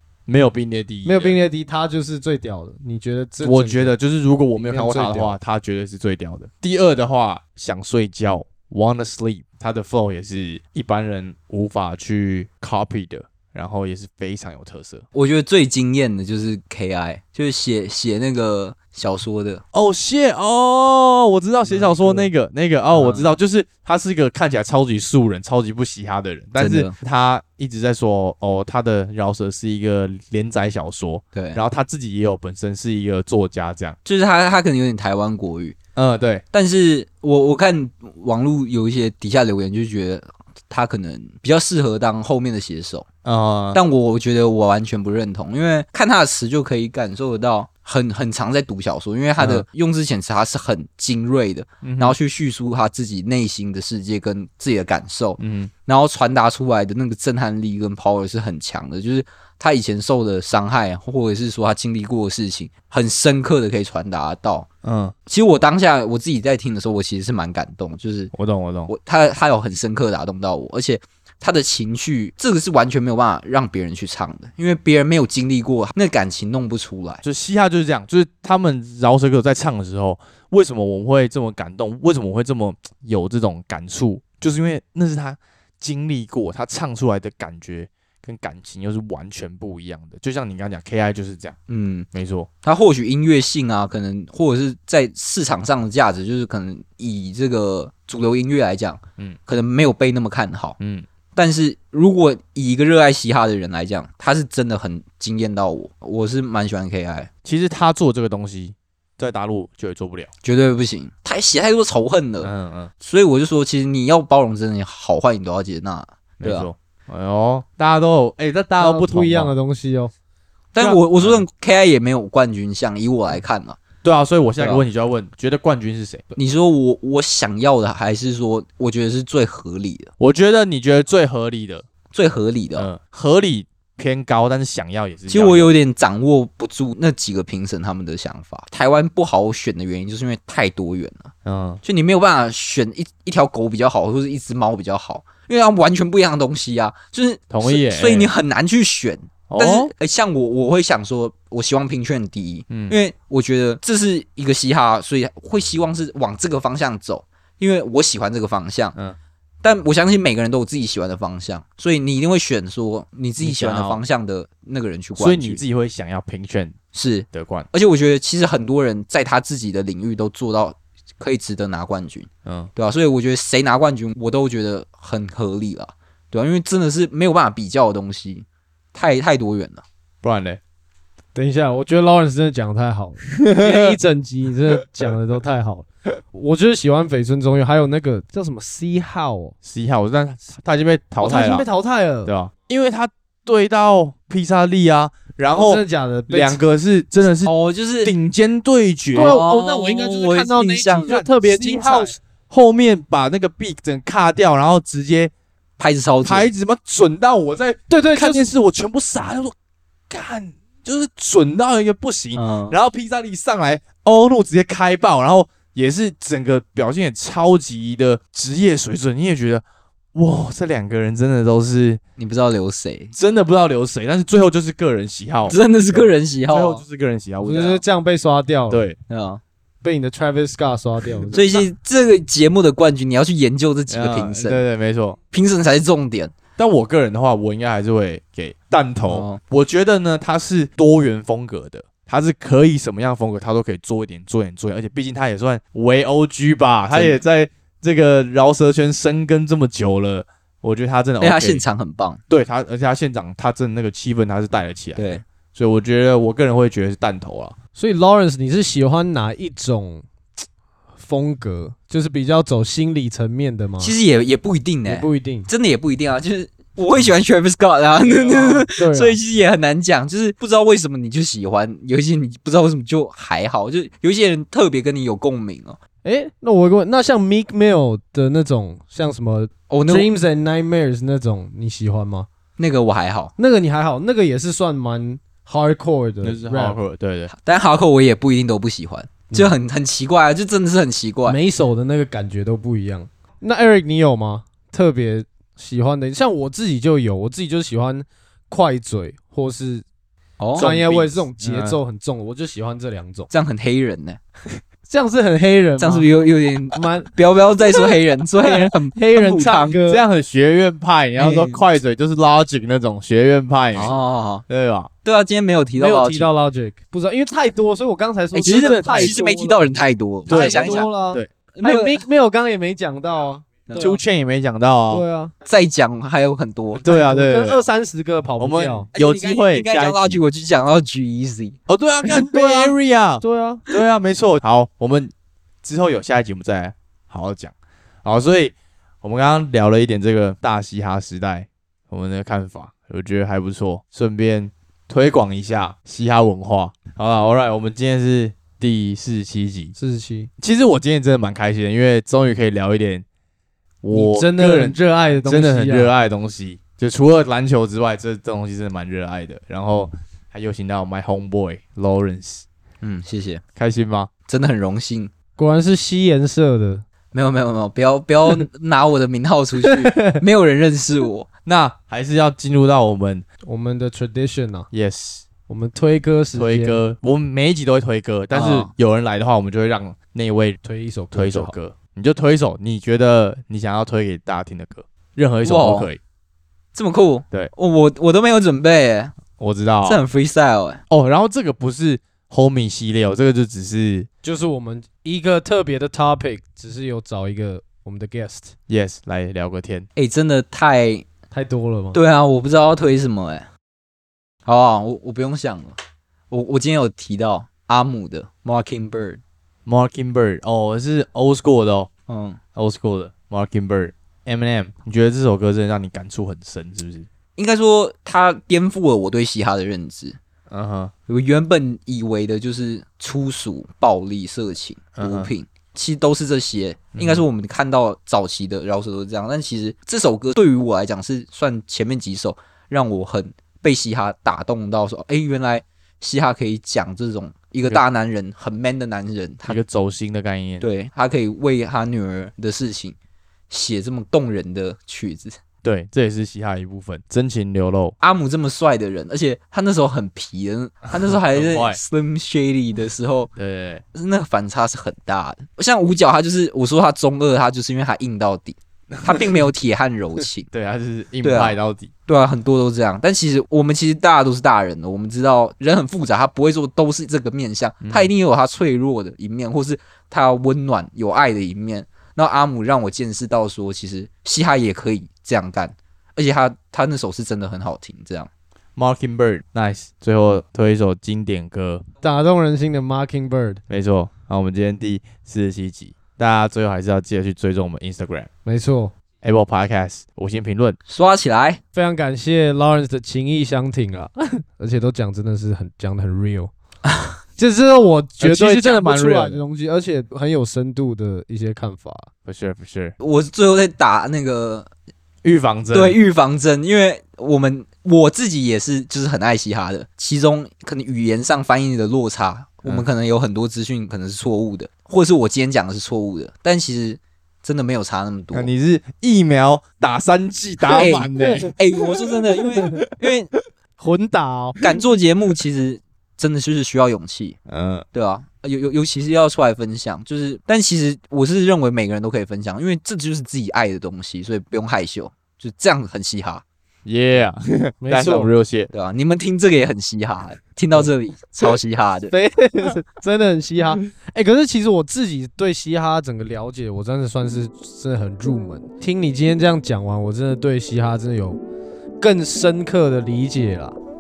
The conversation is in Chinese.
没有并列第一，没有并，列第一，他就是最屌的。你觉得这？我觉得就是如果我没有看过他里的面最话，他绝对是最屌的。第二的话，想睡觉，wanna sleep，他的 flow 也是一般人无法去 copy 的，然后也是非常有特色。我觉得最惊艳的就是 KI，就是写写那个小说的，哦，谢哦，我知道写小说那个那个哦，嗯我知道，就是他是一个看起来超级素人、超级不嘻哈的人，但真是的他一直在说哦，他的饶舌是一个连载小说，对，然后他自己也有本身是一个作家这样。就是他他可能有点台湾国语，嗯，对，但是我我看网络有一些底下留言就觉得他可能比较适合当后面的写手，啊，但我我觉得我完全不认同，因为看他的词就可以感受得到很很常在读小说，因为他的嗯用字遣词他是很精锐的，嗯然后去叙述他自己内心的世界跟自己的感受，嗯然后传达出来的那个震撼力跟 power 是很强的，就是他以前受的伤害，或者是说他经历过的事情，很深刻的可以传达到。嗯，其实我当下我自己在听的时候，我其实是蛮感动，就是我懂我懂，我他他有很深刻地打动到我，而且他的情绪这个是完全没有办法让别人去唱的，因为别人没有经历过，那感情弄不出来。就嘻哈就是这样，就是他们饶舌歌手在唱的时候，为什么我们会这么感动？为什么我会这么有这种感触？就是因为那是他经历过，他唱出来的感觉跟感情又是完全不一样的。就像你刚刚讲，K I 就是这样，嗯，没错，他或许音乐性啊，可能或者是在市场上的价值，就是可能以这个主流音乐来讲，嗯嗯，可能没有被那么看好。嗯但是如果以一个热爱嘻哈的人来讲，他是真的很惊艳到我，我是蛮喜欢 KI，其实他做这个东西在大陆就也做不了。绝对不行，他写太多仇恨了，嗯嗯，所以我就说，其实你要包容真的好坏你都要接纳，没对啊错。哎呦，大家都有哎，这大家都不啊不同一样嘛的东西哦。对啊但我我说真的 KI 也没有冠军相，以我来看啊，对啊，所以我下一对个啊问题就要问，觉得冠军是谁？你说我我想要的，还是说我觉得是最合理的？我觉得你觉得最合理的，最合理的，嗯，啊合理偏高，但是想要也是要。其实我有点掌握不住那几个评审他们的想法。台湾不好选的原因，就是因为太多元了，嗯，就你没有办法选一一条狗比较好，或者一只猫比较好，因为它完全不一样的东西啊。就是同意耶所以所以你很难去选。但哦是、呃像我，我会想说，我希望评选第一，嗯因为我觉得这是一个嘻哈，所以会希望是往这个方向走，因为我喜欢这个方向。嗯嗯，但我相信每个人都有自己喜欢的方向，所以你一定会选说你自己你喜欢的想要方向的那个人去冠军。所以你自己会想要评选是，得冠，而且我觉得其实很多人在他自己的领域都做到可以值得拿冠军，嗯，对吧、所以我觉得谁拿冠军，我都觉得很合理了，对吧、因为真的是没有办法比较的东西，太太多元了。不然嘞，等一下，我觉得 Lawrence 真的讲得太好了，今天一整集你真的讲的都太好了。我就是喜欢绯村中佑，还有那个叫什么 C 号哦，十一号，我但他已经被淘哦他汰已了啊经被，淘汰了。对吧？因为他对到披萨利啊，然哦后真的假的？被两个是真的是哦，就是顶尖对决对，啊哦哦，那我应该就我是看到那一印象集就特别十一精号彩。后面把那个 B 整卡掉，然后直接拍子超准牌子嘛准到我在对对，看就是电视，我全部傻，他说干就是准到一个不行，嗯，然后披萨利上来，欧诺直接开爆，然后也是整个表现也超级的职业水准，你也觉得哇，这两个人真的都是你不知道留谁，真的不知道留谁，但是最后就是个人喜好，真的是个人喜好最后啊就，是个人喜好，我我就觉是得这样被刷掉了，，对，对啊。被你的 Travis Scott 刷掉了。所以其实这个节目的冠军，你要去研究这几个评啊对审，对没错。评审才是重点。但我个人的话，我应该还是会给弹头。哦我觉得呢，它是多元风格的，它是可以什么样风格，它都可以做一点，做一点，做一点。而且毕竟它也算为 OG 吧，它真的也在这个饶舌圈生根这么久了，我觉得他真的、OK 因为哎他现场很棒，哦对他，而且他现场他真的那个气氛他是带了起来，对，所以我觉得我个人会觉得是弹头啊。所以 Lawrence，你是喜欢哪一种风格？就是比较走心理层面的吗？其实欸也也不一定呢、，也不一定真的也不一定啊。就是我会喜欢 Travis Scott 啊，对 啊，所以其实也很难讲，就是不知道为什么你就喜欢，有一些你不知道为什么就还好，就是有一些人特别跟你有共鸣哦。哎，那我有个问，那像 Meek Mill 的那种，像什么哦，那 Dreams and Nightmares 那种，你喜欢吗？那个我还好，那个你还好，那个也是算蛮 hardcore 的那是 rap， hardcore，对对，但哈扣我也不一定都不喜欢，就很很奇怪啊，就真的是很奇怪。每一首的那个感觉都不一样。那 Eric，你有吗？特别喜欢的，像我自己就有，我自己就喜欢快嘴或是哦，专业味 beats，这种节奏很重的，我就喜欢这两种。这样很黑人呢、这样是很黑人吗，这样是不是有有点？蛮不要不要再说黑人， 说黑人很黑很人普唱通 歌这样很学院派，然后说哎快嘴就是 Logic 那种学院派，哦，对吧？对啊，今天没有提到没有老提秦，到 Logic，不知道因为太多，所以我刚才说哎，其真的实太其实没提到人太多，对我太再想一想，多了啊。对还没有有 Mick Mill 刚刚也没讲到啊，对啊 Two Chain 也没讲到哦啊，对啊，再讲还有很多。对啊，对跟对二三十个跑我不们掉。哎有机会应该讲下到一集 G，我就讲到 G Easy。哦， 对啊，看 b 对啊 Area，对啊，对啊，没错。好，我们之后有下一集，我们再好好讲。好，所以我们刚刚聊了一点这个大嘻哈时代我们的看法，我觉得还不错，顺便推广一下嘻哈文化。好了，All right，我们今天是第四十七集，四十七，其实我今天真的蛮开心的，因为终于可以聊一点我你真个的很人热爱的东西、啊，真的很热爱的东西。就除了篮球之外，这这东西真的蛮热爱的。然后还有请到 my homeboy Lawrence，嗯，谢谢，开心吗？真的很荣幸。果然是西颜色的，没有没有没有，不要不要拿我的名号 出去，没有人认识我。那还是要进入到我们我们的 tradition 啊， yes 我们推歌时间推歌，我们每一集都会推歌，但是啊有人来的话，我们就会让那位推一首歌推一首就好，歌，你就推一首你觉得你想要推给大家听的歌，任何一首哇都哦可以。这么酷，对我我我都没有准备耶，哦我知道这很 freestyle 哎，哦，然后这个不是 homie 系列哦，这个就只是就是我们一个特别的 topic，只是有找一个我们的 guest， Yes 来聊个天。哎，真的太太多了吗？对啊，我不知道要推什么哎。好啊，我我不用想了，我我今天有提到阿姆的 Mockingbird， Mockingbird 哦，是 old school 的哦嗯， ，old school 的 Mockingbird。Eminem，你觉得这首歌真的让你感触很深，是不是？应该说他颠覆了我对嘻哈的认知。嗯哼，我原本以为的就是粗俗、暴力、色情、嗯哼毒品，其实都是这些。应该是我们看到早期的饶舌都是这样，但其实这首歌对于我来讲是算前面几首让我很被嘻哈打动到说，哎、原来嘻哈可以讲这种一个大男人很 man 的男人，他一个走心的概念。对他可以为他女儿的事情写这么动人的曲子。对，这也是嘻哈的一部分，真情流露。阿姆这么帅的人，而且他那时候很皮的，他那时候还是 很坏 Slim Shady 的时候，对，。那个反差是很大的。像五角，他就是我说他中二，他就是因为他硬到底，他并没有铁汉柔情对，他就是硬对啊派到底。对啊，很多都这样。但其实我们其实大家都是大人了，我们知道人很复杂，他不会说都是这个面相，他一定有他脆弱的一面，或是他温暖有爱的一面。那阿姆让我见识到说，其实嘻哈也可以这样干，而且他他那首是真的很好听。这样 Mockingbird，nice。最后推一首经典歌，打动人心的 Mockingbird，没错。那我们今天第四十七集，大家最后还是要记得去追踪我们 Instagram、没错， Apple Podcast 五星评论。刷起来，非常感谢 Lawrence 的情意相 挺啊，而且都讲真的是很讲的很 real，这是我绝呃其实对真的讲不蛮出来 real 的的东西，而且很有深度的一些看法。啊不是不是，我最后再打那个预防针。对，预防针，因为我们我自己也是，就是很爱嘻哈的，其中可能语言上翻译的落差，我嗯们可能有很多资讯可能是错误的，或者是我今天讲的是错误的，但其实真的没有差那么多那。你是疫苗打三剂打满呢、哎、我说真的，因为 因为混打哦，敢做节目，其实真的就是需要勇气，嗯，对吧、啊？尤尤尤其是要出来分享，就是，但其实我是认为每个人都可以分享，因为这就是自己爱的东西，所以不用害羞，就这样很嘻哈。耶、yeah,， 没带上错，热血，对啊，你们听这个也很嘻哈、听到这里超嘻哈的。非真的很嘻哈。哎、可是其实我自己对嘻哈整个了解，我真的算是真的很入门。听你今天这样讲完，我真的对嘻哈真的有更深刻的理解啦。